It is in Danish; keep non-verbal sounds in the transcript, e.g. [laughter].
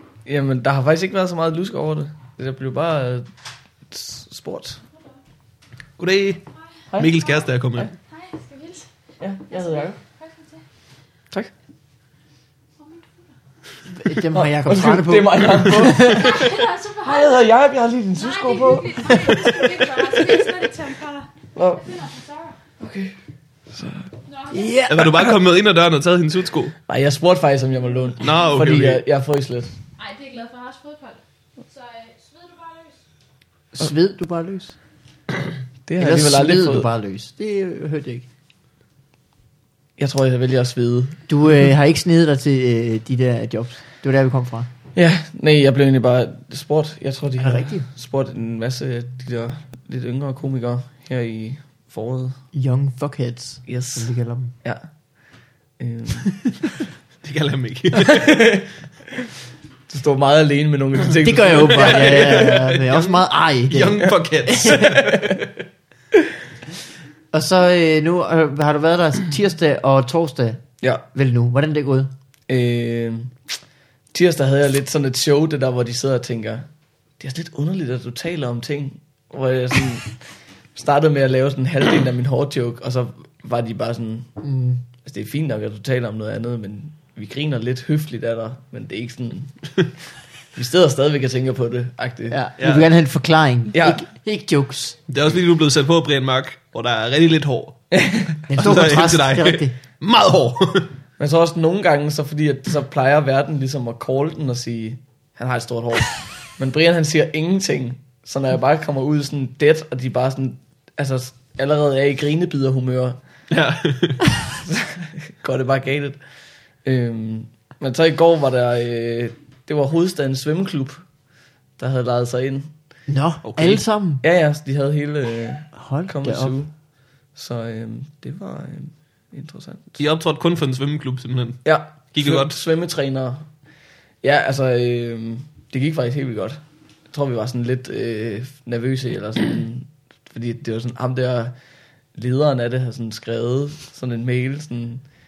Jamen, der har faktisk ikke været så meget lusk over det. Det blev bare uh, sport. Goddag. Mikkels kæreste er kommet. ind. Hej, skal vi hilse? Ja, jeg hedder Jacob. Velkommen til. Tak. Dem har Jacob Trane på. Det er mig, jeg har på. Det er super Hej, jeg hedder Jacob, jeg har lige din tysko på. Nej, det er hyggeligt. Nej, [laughs] det skal vi ikke snakke til ham, Carla. Nå, Jeg finder ham, Sarah. okay. Nå, Ja. Var du bare kommet ind ad døren og taget hendes udsko? Nej, jeg spurgte faktisk, om jeg må låne. Nå, okay, fordi okay. jeg, jeg frøs lidt. Ej, det er jeg glad for. Jeg har også fodbold. Så øh, sved du bare løs. Sved du bare løs. Det har jeg Eller alligevel aldrig sved du fået. bare løs. Det øh, hørte jeg ikke. Jeg tror, jeg vælger at svede. Du øh, har ikke snedet dig til øh, de der jobs. Det var der, vi kom fra. Ja, nej, jeg blev egentlig bare sport. Jeg tror, de Er det har rigtigt? spurgt en masse af de der lidt yngre komikere her i foråret. Young fuckheads, som Yes. vi kalder dem. Ja. Øhm, Det kan han ikke. [laughs] du står meget alene med nogle af de ting. [laughs] Det gør jeg åbenbart, ja, ja, ja. Men jeg er også meget ej. i det. Young for cats. Og så øh, nu øh, har du været der tirsdag og torsdag, Ja. vel nu. Hvordan er det gået? Øhm, tirsdag havde jeg lidt sådan et show, det der, hvor de sidder og tænker, det er også lidt underligt, at du taler om ting. Hvor jeg sådan [laughs] startede med at lave sådan en halvdel af min hård joke, og så var de bare sådan, Mm. altså det er fint nok, at du taler om noget andet, men vi griner lidt høfligt af dig, men det er ikke [laughs] sådan... vi sidder stadigvæk og tænker på det, agtigt. Ja. Ja. Du vil gerne have en forklaring. Ja. Ikke, ikke jokes. Det er også lige, du er blevet sat på, Brian Mark, hvor der er rigtig lidt hår. [laughs] En Og stor så er jeg hen kontrast, til det dig. er rigtigt. [laughs] Meget hår. Men så også nogle gange, så fordi at så plejer verden ligesom at call den og sige, han har et [laughs] stort hår. Men Brian han siger ingenting. Så når jeg bare kommer ud sådan dead, og de bare sådan, altså allerede er i grinebider humør, ja. går det bare galt. Øhm, men så i går var der, øh, det var hovedstadens svømmeklub, der havde lejet sig ind. Nå, okay. Okay. alle sammen. Ja ja, så de havde hele øh, Hold kommet da op. uge. Så øhm, det var øhm, interessant. De optrådte kun for en svømmeklub, simpelthen. Ja. Gik det Svøm- godt? Svømmetrænere. Ja, altså, øh, det gik faktisk helt vildt godt. Jeg tror, vi var sådan lidt øh, nervøse, eller sådan, fordi det var sådan, ham der, lederen af det, har sådan skrevet sådan en mail, sådan,